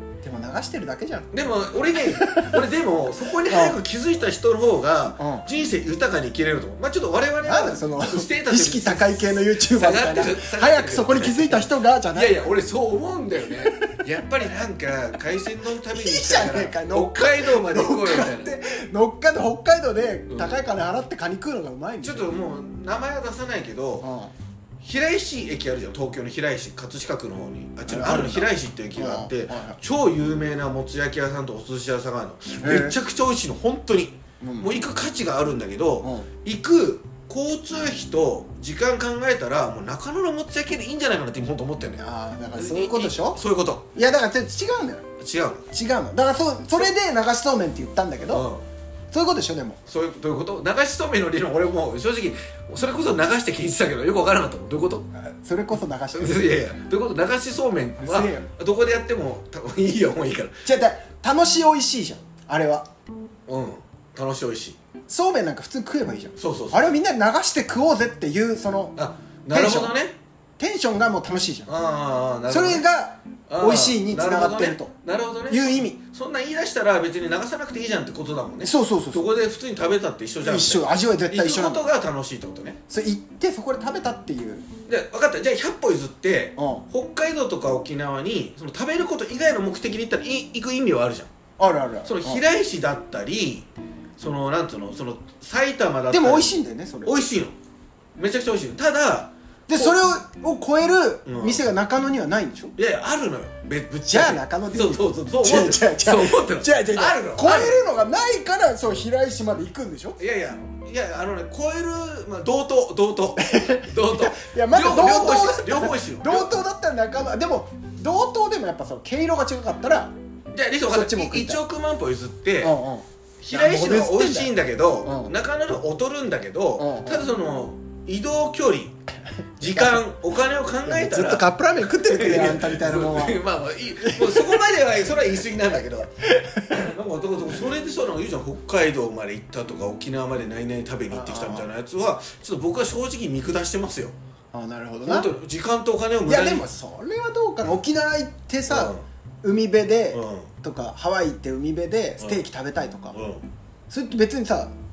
でも流してるだけじゃんでも俺 ね俺でもそこに早く気づいた人の方がうん人生豊かに生きれると思うまあちょっと我々なんだはよそのステータス意識高い系の YouTuber みた下がいってる下がなってる早くそこに気づいた人がじゃいなやいいや俺そう思うんだよねやっぱりなんか海鮮丼食べに行きたいいいじかゃねえらか乗っ北海道まで行こうよみたいな乗っかって北海道でん高い金払ってカニ食うのがうまいんだちょよっともう名前は出さないけどう平石駅あるじゃん東京の平石葛飾区の方にあっちのああるんるだ平石っていう駅があってあはいはい超有名なもつ焼き屋さんとお寿司屋さんがあるへのえめちゃくちゃ美味しいの本当にうんもう行く価値があるんだけんうどん行く交通費と時間考えたらもう中野のもつ焼き屋でいいんじゃないかなって本当思ってるのよああだからそういうことでしょそういうこといやだからちょっと違うんだよ違うの違うのだからそうそれで流しそうめんって言ったんだけどうんそういうことでしょでもそういうどういうこと流しそうめんの理論俺もう正直それこそ流して聞いてたけどよくわからなかったもんどういうことそれこそ流してるいやいやどういうこと流しそうめんはうるせえどこでやってもたいいよもういいからじゃあ楽しい美味しいじゃんあれはうん楽しい美味しいそうめんなんか普通に食えばいいじゃんそうそうそうあれをみんなで流して食おうぜっていうそのあなるほどねテンションがもう楽しいじゃんああなるそほど、ね、れが美味しいにつながってるとなるほどねいう意味そんなん言い出したら別に流さなくていいじゃんってことだもんねそうそうそそうそうこで普通に食べたって一緒じゃん一緒味わい絶対一緒な行くこのとが楽しいってことねそれ行ってそこで食べたっていうで分かったじゃあ100歩譲ってう北海道とか沖縄にその食べること以外の目的で行ったらい行く意味はあるじゃんあるあるあるそのうん平井市だったりそのなんつうのその埼玉だったりでも美味しいんだよねそれ美味しいのめちゃくちゃ美味しいのただでそれをを超えるうん店が中野にはないんでしょいやいやあるのよべぶっじゃあな中野でいいそうよそうそうそう違う思って違うる違うそう思ってる違う違う違うあるの超あるえるのがないからそう平石まで行くんでしょいやいやいやあのね超えるまあ同等同等 同等いやまだ両同等方美だ味しい両方美味しいの同等だったら中野でも同等でもやっぱその毛色が違かったらじゃあリソそっちも食いたい1億万歩譲ってうんうん平井市の方が美味しいんだけど、うん中野の方が劣るんだけど、うんただその移動距離時 間お金を考えたずっらとカップラーメン食ってるけどあんたみたいなもん はそうまあまあいいもうそこまではそれは言い過ぎなんだけどなんか男々それでそうなんか言うじゃん北海道まで行ったとか沖縄まで何々食べに行ってきたみたいなやつはちょっと僕は正直見下してますよあなるほど本な当に時間とお金をい無駄やにでもそれはどうかな沖縄行ってさ、海辺で、うんとかハワイ行って海辺でステーキ食べたいとか、うんそれって別にさ